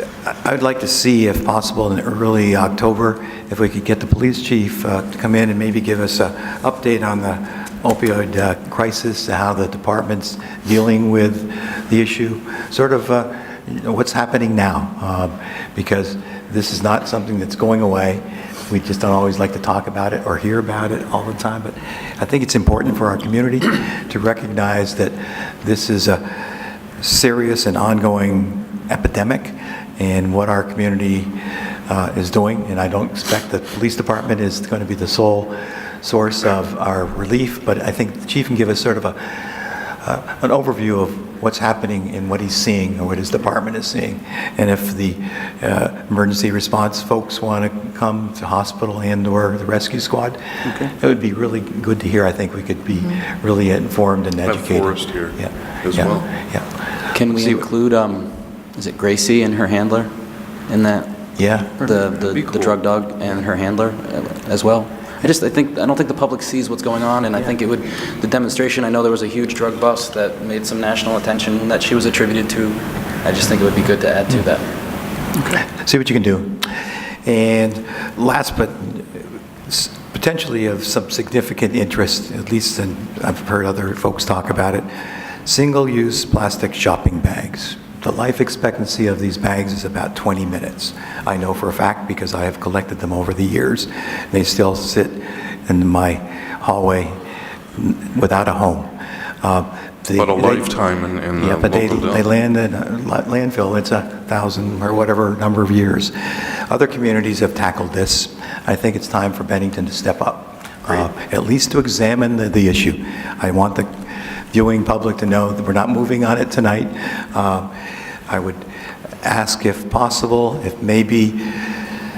I- I'd like to see, if possible, in early October, if we could get the police chief uh, to come in and maybe give us an update on the opioid uh, crisis, how the department's dealing with the issue, sort of uh, you know, what's happening now, uh, because this is not something that's going away. We just don't always like to talk about it or hear about it all the time, but I think it's important for our community to recognize that this is a serious and ongoing epidemic and what our community uh, is doing. And I don't expect the police department is going to be the sole source of our relief, but I think the chief can give us sort of a, uh, an overview of what's happening and what he's seeing, or what his department is seeing. And if the uh, emergency response folks want to come to hospital and/or the rescue squad, it would be really good to hear. I think we could be really informed and Have educated. Forrest here Yeah, as yeah, well. Yeah. Can we See- include, um, is it Gracie and her handler in that? Yeah, The Be the the cool. drug dog and her handler uh, as well? I just, I think, I don't think the public sees what's going on, and I think it would, the demonstration, I know there was a huge drug bust that made some national attention that she was attributed to. I just think it would be good to add Mm. to that. see what you can do. And last but s- potentially of some significant interest, at least, and I've heard other folks talk about it, single-use plastic shopping bags. The life expectancy of these bags is about 20 minutes. I know for a fact because I have collected them over the years. They still sit in my hallway n- without a home. Uh, they- But a they- lifetime in- in the Yeah, but they- local they dump. land in a la- landfill, it's a thousand or whatever number of years. Other communities have tackled this. I think it's time for Bennington to step up, uh, at least to examine the, the issue. I want the viewing public to know that we're not moving on it tonight. Uh, I would ask if possible, if maybe